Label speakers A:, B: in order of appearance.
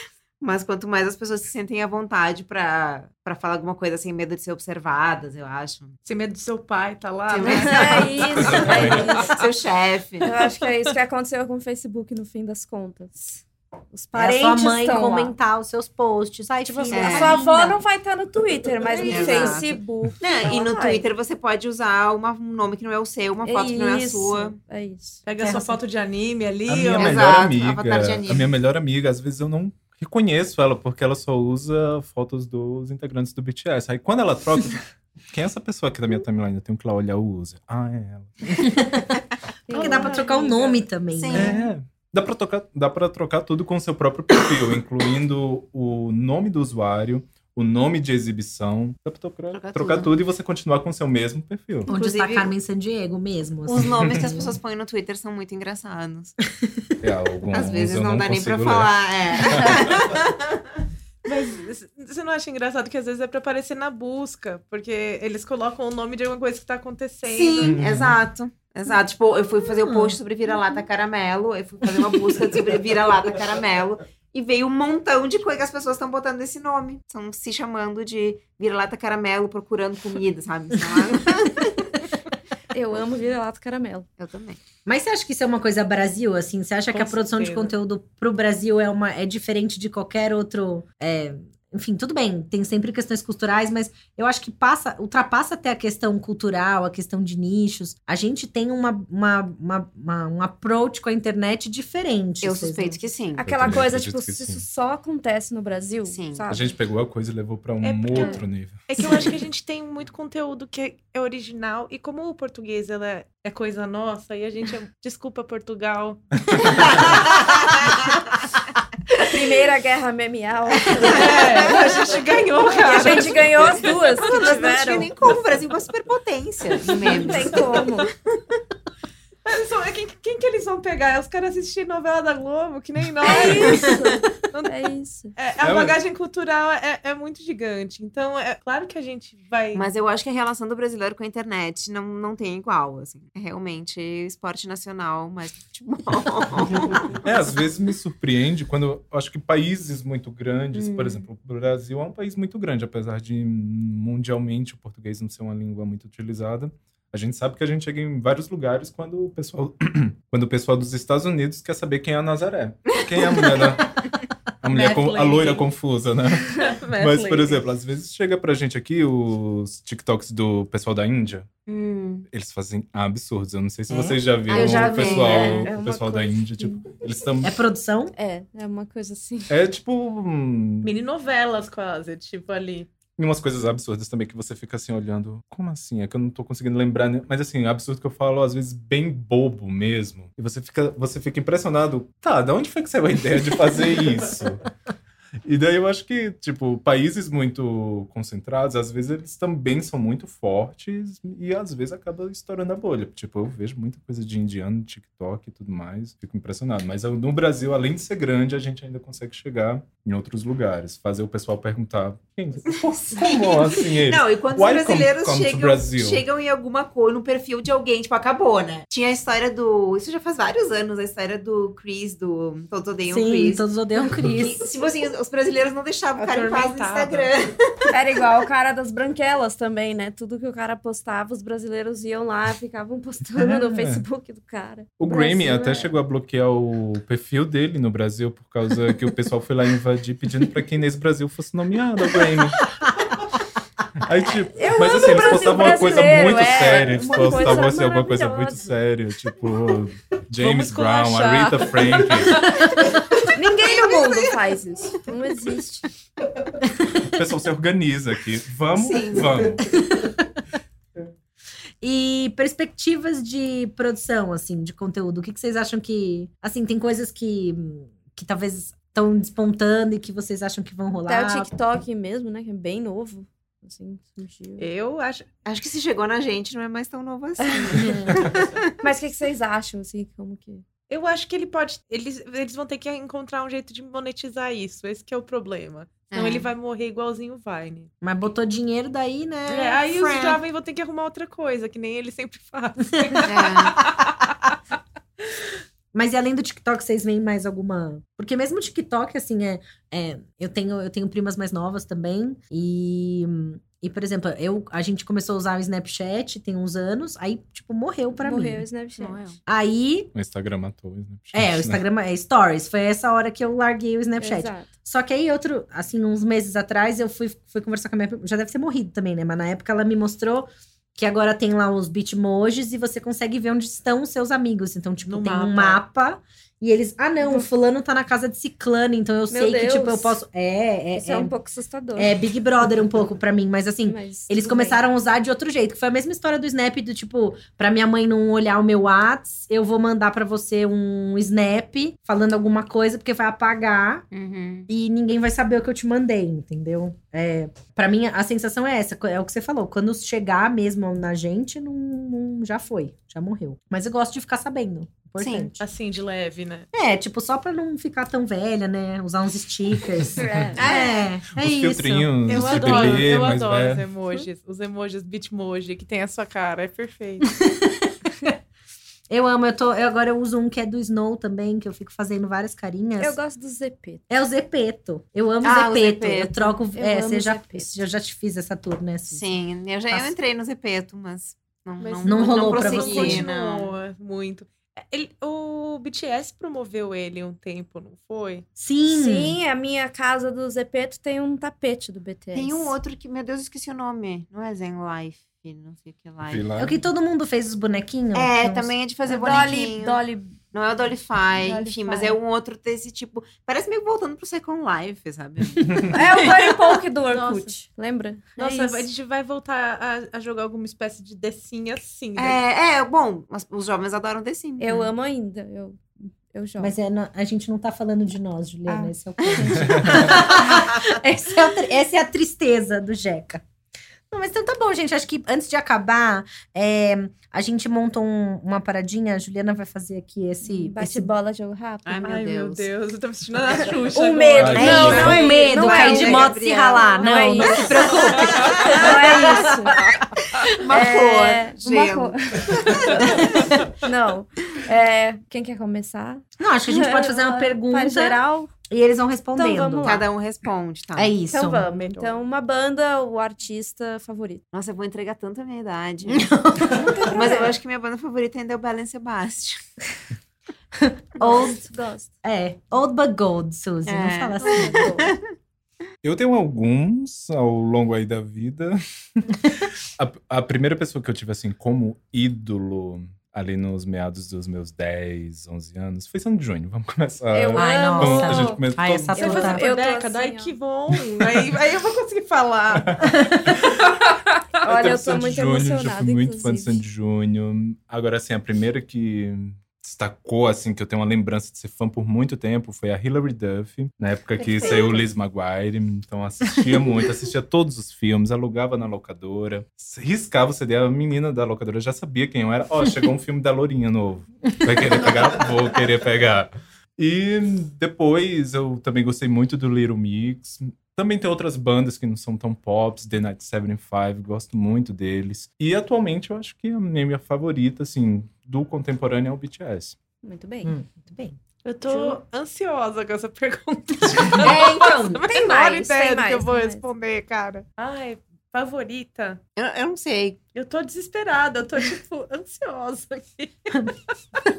A: mas quanto mais as pessoas se sentem à vontade pra, pra falar alguma coisa sem medo de ser observadas, eu acho.
B: Sem medo do seu pai tá lá,
A: Sem
B: né?
A: medo-
C: É isso, é isso.
A: Seu chefe.
C: Eu acho que é isso que aconteceu com o Facebook no fim das contas. Os
D: É a
C: parentes
D: sua mãe
C: estão lá.
D: comentar os seus posts. Ai,
C: Tipo
A: É.
C: a
D: tá
C: sua avó
D: linda.
C: não vai estar no Twitter, mas no
A: Exato.
C: Facebook.
A: Né? E no
C: vai.
A: Twitter você pode usar uma- um nome que não é o seu, uma foto que não é a sua.
C: É isso.
B: Pega a sua foto de anime ali,
E: A minha melhor
A: Exato,
E: amiga,
A: avatar de anime.
E: a minha melhor amiga, às vezes eu não reconheço ela porque ela só usa fotos dos integrantes do BTS. Aí quando ela troca, quem é essa pessoa aqui da minha timeline? Eu tenho que ir lá olhar o user. Ah, é ela.
D: Porque dá pra trocar o nome também,
A: Sim.
D: né?
E: É. Dá pra, trocar, dá pra trocar tudo com o seu próprio perfil, incluindo o nome do usuário, o nome de exibição. Dá pra trocar,
A: Trocar
E: trocar
A: tudo.
E: tudo. e você continuar com o seu mesmo perfil.
D: Onde está
A: Inclusive-
D: Carmen Sandiego mesmo.
A: Os
D: assim.
A: nomes que as pessoas põem no Twitter são muito engraçados.
E: É, alguns
A: Às vezes
E: eu
A: não, dá nem pra
E: ler.
A: falar. É.
B: Mas você não acha engraçado que às vezes é pra aparecer na busca? Porque eles colocam o nome de alguma coisa que tá acontecendo.
A: Sim,
E: Uhum.
A: exato. Exato. Tipo, eu fui fazer o
D: Ah.
A: post sobre vira-lata caramelo, eu fui fazer uma busca sobre vira-lata caramelo. E veio um montão de coisa que as pessoas estão botando esse nome. Estão se chamando de vira-lata caramelo, procurando comida, sabe?
C: Eu amo vira-lata caramelo.
A: Eu também.
D: Mas você acha que isso é uma coisa Brasil, assim? Você acha
B: Com
D: que a produção de
B: certeza.
D: conteúdo pro Brasil é, uma, é diferente de qualquer outro é, enfim, tudo bem, tem sempre questões culturais, mas eu acho que passa, ultrapassa até a questão cultural, a questão de nichos. A gente tem uma, uma, uma- uma- um approach com a internet diferente.
A: Eu suspeito
D: não-
A: que sim.
C: Aquela coisa, tipo,
E: que
C: se isso só acontece no Brasil,
A: Sim.
C: sabe?
E: A gente pegou a coisa e levou pra um
B: É porque-
E: outro nível.
B: É que eu acho que a gente tem muito conteúdo que é- é original. E como o português ela é- é coisa nossa, e a gente é. Desculpa, Portugal.
C: Primeira guerra memeal.
B: É, a gente ganhou,
C: E
B: cara.
C: a gente ganhou as duas que
A: Nós não tinha nem como. O Brasil é uma superpotência de
C: Não
A: memes.
C: tem como.
B: São- é quem, quem que eles vão pegar? É os caras assistirem novela da Globo, que nem nós.
C: É isso. É isso.
B: É, a
E: É,
B: bagagem cultural é, é muito gigante. Então, é claro que a gente vai.
A: Mas eu acho que a relação do brasileiro com a internet não, não tem igual, assim. É realmente esporte nacional, mais que futebol.
E: É, às vezes me surpreende quando eu acho que países muito grandes, por
C: Hum.
E: exemplo, o Brasil é um país muito grande, apesar de mundialmente o português não ser uma língua muito utilizada. A gente sabe que a gente chega em vários lugares quando o pessoal, quando o pessoal dos Estados Unidos quer saber quem é a Nazaré. Quem é a mulher da, a, mulher com, a loira confusa, né? Mas, por exemplo, às vezes chega pra gente aqui os TikToks do pessoal da Índia.
A: Hum.
E: Eles fazem absurdos. Eu não sei se
D: É?
E: vocês já viram
C: eu já
E: o
C: vi,
E: pessoal,
C: é.
E: O pessoal da Índia.
C: assim.
E: Tipo, eles estão.
D: É produção?
C: É, é uma coisa assim.
E: É tipo. hum,
B: Mini novelas quase, tipo ali.
E: E umas coisas absurdas também que você fica assim olhando. Como assim? É que eu não tô conseguindo lembrar. Mas assim, absurdo que eu falo, às vezes, bem bobo mesmo. E você fica, você fica impressionado. Tá, de onde foi que saiu a ideia de fazer isso? E daí eu acho que, tipo, países muito concentrados, às vezes eles também são muito fortes e às vezes acaba estourando a bolha. Tipo, eu vejo muita coisa de indiano no TikTok e tudo mais, fico impressionado. Mas no Brasil, além de ser grande, a gente ainda consegue chegar em outros lugares, fazer o pessoal perguntar: "Quem- como assim eles?
A: Não, e quando
E: Why
A: os brasileiros
E: come- come
A: chegam,
E: Brazil?
A: chegam em alguma coisa, no perfil de alguém, tipo, acabou, né? Tinha a história do. Isso já faz vários anos, a história do Chris, do Todos Odeiam
D: Sim,
A: Chris.
D: todos odeiam Chris.
A: Que, tipo assim, os brasileiros não deixavam o cara em paz no. Instagram.
C: Era igual o cara das branquelas também, né? Tudo que o cara postava, os brasileiros iam lá, ficavam postando
E: É.
C: no Facebook do cara.
E: O Grammy
C: Brasil
E: até
C: é-
E: chegou a bloquear o perfil dele no Brasil por causa que o pessoal foi lá invadir pedindo pra que Inês Brasil fosse nomeada ao Grammy. Aí, tipo,
C: Eu
E: mas
C: amo
E: assim,
C: o
E: eles
C: Brasil
E: postavam uma coisa
C: brasileiro,
E: muito
C: é,
E: séria, eles
C: uma
E: postavam
C: coisa
E: assim, alguma coisa muito séria, tipo James. Brown, Aretha Franklin.
C: Mundo faz isso. Não existe.
E: O pessoal se organiza aqui. Vamos,
A: Sim.
E: vamos.
D: E perspectivas de produção, assim, de conteúdo. O que, que vocês acham que. Assim, tem coisas que, que talvez estão despontando e que vocês acham que vão rolar?
C: Até o TikTok mesmo, né? Que é bem novo. Assim, surgiu.
B: Eu acho.
A: Acho que se chegou na gente, não é mais tão novo assim.
C: Mas o que, que vocês acham, assim? Como que.
B: Eu acho que ele pode. Eles, eles vão ter que encontrar um jeito de monetizar isso. Esse que é o problema. Senão
A: É.
B: ele vai morrer igualzinho o Vine.
D: Mas botou dinheiro daí, né?
B: É, aí os
D: friend.
B: jovens vão ter que arrumar outra coisa, que nem ele sempre faz.
A: É.
D: Mas e além do TikTok, vocês veem mais alguma? Porque mesmo o TikTok, assim, é, é eu tenho eu tenho primas mais novas também e e por exemplo, eu a gente começou a usar o Snapchat tem uns anos, aí tipo morreu pra
C: Morreu o
D: mim.
C: Snapchat.
A: Não é.
D: Aí
E: O Instagram matou, né?
D: é, o Instagram é Stories, foi essa hora que eu larguei o Snapchat.
C: Exato.
D: Só que aí, outro, assim, uns meses atrás, eu fui, fui conversar com a minha. Já deve ter morrido também, né? Mas na época ela me mostrou que agora tem lá os bitmojis e você consegue ver onde estão os seus amigos. Então, tipo,
B: No
D: tem um
B: mapa.
D: E eles, ah, não, o fulano tá na casa de ciclano, então eu sei que, tipo, eu
C: Deus.
D: posso. É, é,
C: Isso é,
D: é,
C: um pouco assustador.
D: é Big Brother um pouco pra mim, mas assim.
C: Mas
D: Eles começaram a usar de outro jeito, que foi a mesma história do Snap, do tipo, pra minha mãe não olhar o meu Whats, eu vou mandar pra você um Snap falando alguma coisa, porque vai apagar
A: Uhum.
D: e ninguém vai saber o que eu te mandei, entendeu? É, para mim, a sensação é essa, é o que você falou. Quando chegar mesmo na gente, não, não- já foi, já morreu. Mas eu gosto de ficar sabendo. Importante.
B: Assim, de leve, né?
D: É, tipo, só pra não ficar tão velha, né? Usar uns stickers.
C: É.
D: é, é
E: Os
D: isso.
E: filtrinhos,
B: Eu adoro,
E: CBB,
B: eu adoro os
E: velho.
B: emojis. Os emojis bitmoji que tem a sua cara. É perfeito.
D: Eu amo, eu tô. Eu agora eu uso um que é do Snow também, que eu fico fazendo várias carinhas.
C: Eu gosto do ZP.
D: É o Zepeto. Eu amo
A: Ah, o
D: Zepeto. Eu
A: Zepeto.
D: troco.
C: Eu
D: é,
C: amo
D: você já,
C: Zepeto.
D: eu já te fiz essa tour, né?
A: Sim, eu já eu entrei no Zepeto, mas não,
C: Mas
A: não,
D: não rolou pra
A: prossegui,
D: você.
A: não.
B: Muito. Ele- o BTS promoveu ele um tempo, não foi?
D: Sim.
C: Sim, a minha casa do Zepeto tem um tapete do BTS.
A: Tem um outro que, meu Deus, eu esqueci o nome. Não é Zen Life, não sei o que
E: lá.
D: É o que todo mundo fez os bonequinhos.
A: É,
D: Uns-
A: também é de fazer
C: Dolly,
A: bonequinho.
C: Dolly.
A: Não é o Dollify,
C: Dollify.
A: enfim, mas é um outro desse tipo. Parece meio voltando pro Second Life, sabe?
C: É o Dolly Poke do Orkut. Lembra? É
B: Nossa,
C: isso.
B: a gente vai voltar a, a jogar alguma espécie de decinha assim. né?
A: é, é, bom, mas os jovens adoram The Sims.
C: Eu
A: né?
C: amo ainda. Eu, eu jogo.
D: Mas é, a gente não tá falando de nós, Juliana.
C: Ah.
D: Esse é o. Esse é essa é a tristeza do Jeca. Não, mas então tá bom, gente. Acho que antes de acabar, é, a gente monta um- uma paradinha. A Juliana vai fazer aqui esse. esse...
C: Bate-bola, jogo rápido.
A: Ai, meu
B: Ai, meu
A: Deus.
B: Deus, eu tô me sentindo na Xuxa.
C: Um
B: agora.
C: medo.
E: Ai,
D: É
C: Não,
D: isso,
C: não é
D: um medo,
C: não é
D: cair de
C: isso,
D: moto e se ralar.
C: Não
D: Não,
C: é
D: não,
C: isso.
D: se preocupe.
C: Não é isso.
A: Uma
C: É,
A: cor,
C: uma cor. Não. É, quem quer começar?
D: Não, acho que a gente pode fazer uma
C: Pra
D: pergunta
C: geral?
D: E eles vão respondendo.
C: Então, vamos lá.
A: Cada um responde, tá?
D: É isso.
C: Então vamos. Então, uma banda, o artista favorito.
A: Nossa, eu vou entregar tanto a minha idade.
C: Não
A: Mas eu acho que minha banda favorita ainda é o Belen Sebastian.
D: Old,
C: Gosto,
D: é, old but gold, Suzy. Não
A: É.
D: fala assim.
E: Eu tenho alguns ao longo aí da vida. a, a primeira pessoa que eu tive assim como ídolo ali nos meados dos meus 10, 11 anos foi Sandy Júnior. Vamos começar.
C: Eu
D: Ai,
C: amo.
E: Vamos,
D: nossa.
E: a gente começa
D: Ai, essa
C: Eu
D: puta.
C: eu tô
B: década,
C: assim,
B: ai que bom. aí, aí eu vou conseguir falar.
C: Olha,
E: tenho
C: eu tô
E: Sandy
C: muito
E: Júnior,
C: emocionada,
E: Já fui muito fã de
C: inclusive.
E: Sandy Júnior. Agora, assim, a primeira que destacou, assim, que eu tenho uma lembrança de ser fã por muito tempo, foi a Hilary Duff. Na época que
C: Perfeito.
E: saiu Liz Maguire. Então, assistia muito, assistia todos os filmes, alugava na locadora. Riscava o CD, a menina da locadora já sabia quem eu era. Ó, chegou um filme da Lourinha novo. Vai querer pegar? Vou querer pegar. E depois eu também gostei muito do Little Mix. Também tem outras bandas que não são tão pops, The Night 75, gosto muito deles. E atualmente eu acho que a minha favorita, assim, do contemporâneo é o BTS.
C: Muito bem.
D: Hum, muito bem.
B: Eu tô ansiosa com essa pergunta.
D: É, então,
C: Tem
B: Menor
C: mais,
B: ideia
C: tem
B: do
C: mais.
B: que eu vou
C: tem mais.
B: responder, cara. Ai, favorita.
A: Eu, eu não sei.
B: Eu tô desesperada, eu tô, tipo, ansiosa aqui.